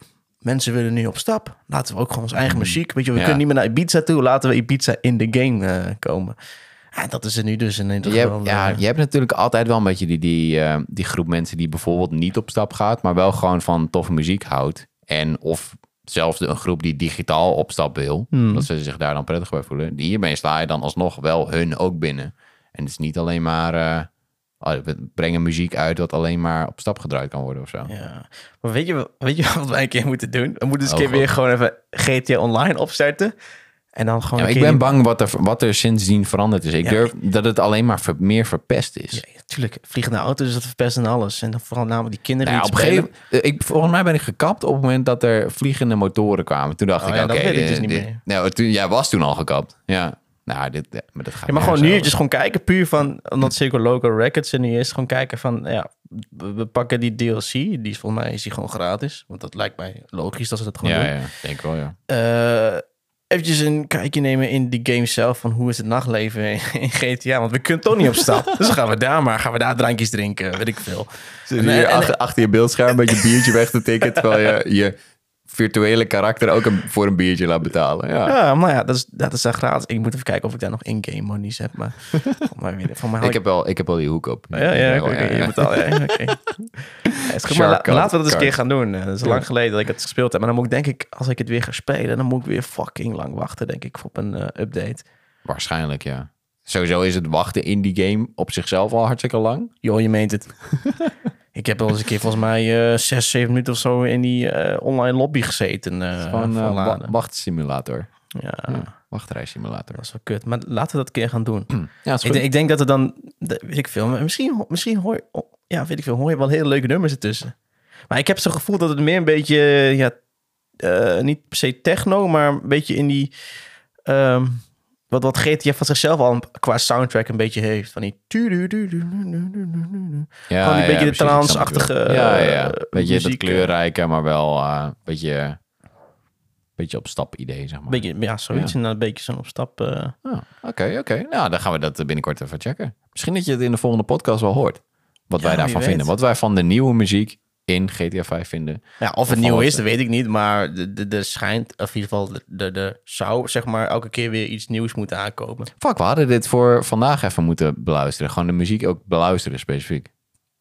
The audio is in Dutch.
mensen willen nu op stap. Laten we ook gewoon onze eigen muziek, weet je, we Ja. kunnen niet meer naar Ibiza toe, laten we Ibiza in de game eh, komen. Ja, dat is er nu dus in ieder Je geval. hebt, ja, eh, je hebt natuurlijk altijd wel een beetje die, die, eh, die groep mensen die bijvoorbeeld niet op stap gaat, maar wel gewoon van toffe muziek houdt. En of zelfs een groep die digitaal op stap wil, Hmm. dat ze zich daar dan prettig bij voelen. Hiermee sla je dan alsnog wel hun ook binnen. En het is niet alleen maar, oh, we brengen muziek uit wat alleen maar op stap gedraaid kan worden of zo. Ja, maar weet je, wat- weet je wat wij een keer moeten doen? We moeten eens een Oh, keer weer gewoon even GTA Online opstarten. En dan gewoon Ja, ik ben bang wat er, wat er sindsdien veranderd is. Ik Ja, durf dat het alleen maar ver- meer verpest is. Ja, natuurlijk. Vliegende auto's, dat verpest en alles. En dan vooral namelijk die kinderen Nou ja, die op een het gegeven moment, ik, volgens mij ben ik gekapt op het moment dat er vliegende motoren kwamen. Toen dacht Oh ik, ja, oké, dat dus niet dit- meer. Nou, toen, jij was toen al gekapt. Ja, nou, dit, ja, maar dat gaat Je mag gewoon nu nergens dus gewoon kijken, puur van, omdat Circle Local Records er nu is, gewoon kijken van, ja, we, we pakken die DLC, die is volgens mij is die gewoon gratis, want dat lijkt mij logisch dat ze dat gewoon Ja, doen. ja, denk wel, ja. Eh, eventjes een kijkje nemen in die game zelf, van hoe is het nachtleven in, GTA, want we kunnen toch niet op stap. dus gaan we daar maar, gaan we daar drankjes drinken, weet ik veel. Zit En- hier en- achter, achter je beeldscherm een beetje biertje weg te tikken, terwijl je je virtuele karakter ook een, voor een biertje laat betalen. Ja. Ja, maar ja, dat is, dat is daar gratis. Ik moet even kijken of ik daar nog in-game monies heb, maar van mij, weer- van mij hou Ik heb, wel, ik heb wel die hoek op. Ja, ja, Ja, je betaalt. Ja, oké. Ja, is goed, maar la- Shark laten we dat eens een keer gaan doen. Dat is lang geleden dat ik het gespeeld heb. Maar dan moet ik denk ik, als ik het weer ga spelen, dan moet ik weer fucking lang wachten, denk ik, op een eh, update. Waarschijnlijk, ja. Sowieso is het wachten in die game op zichzelf al hartstikke lang. Joh, je meent het. ik heb wel eens een keer volgens mij eh zes, zeven minuten of zo in die eh, online lobby gezeten. eh Van wachtsimulator. ja, Ja, wachtrijsimulator. dat is wel kut. Maar laten we dat een keer gaan doen. Ja, ik, denk- ik denk dat er dan, weet ik veel, misschien, misschien hoor, ja, weet ik veel, hoor je wel hele leuke nummers ertussen. Maar ik heb zo'n gevoel dat het meer een beetje, ja, niet per se techno, maar een beetje in die, ehm, wat, wat GTA van zichzelf al qua soundtrack een beetje heeft. Van die... Ja, Gewoon die beetje de trance-achtige, het wel. Ja, ja, ja. eh, Beetje dat muziek, eh. kleurrijke, maar wel eh, een beetje, beetje op stap idee, zeg maar. Beetje, ja, zoiets. Ja. En dan een beetje zo'n op stap. eh, Ah, Oké, oké. Nou, dan gaan we dat binnenkort even checken. Misschien dat je het in de volgende podcast wel hoort. Wat Ja, wij daarvan vinden. Wat wij van de nieuwe muziek in GTA 5 vinden. Ja, of het nieuw is, dat weet ik niet. Maar de- de- er schijnt, of in ieder geval, de, de zou zeg maar elke keer weer iets nieuws moeten aankomen. Fuck, we hadden dit voor vandaag even moeten beluisteren. Gewoon de muziek ook beluisteren specifiek.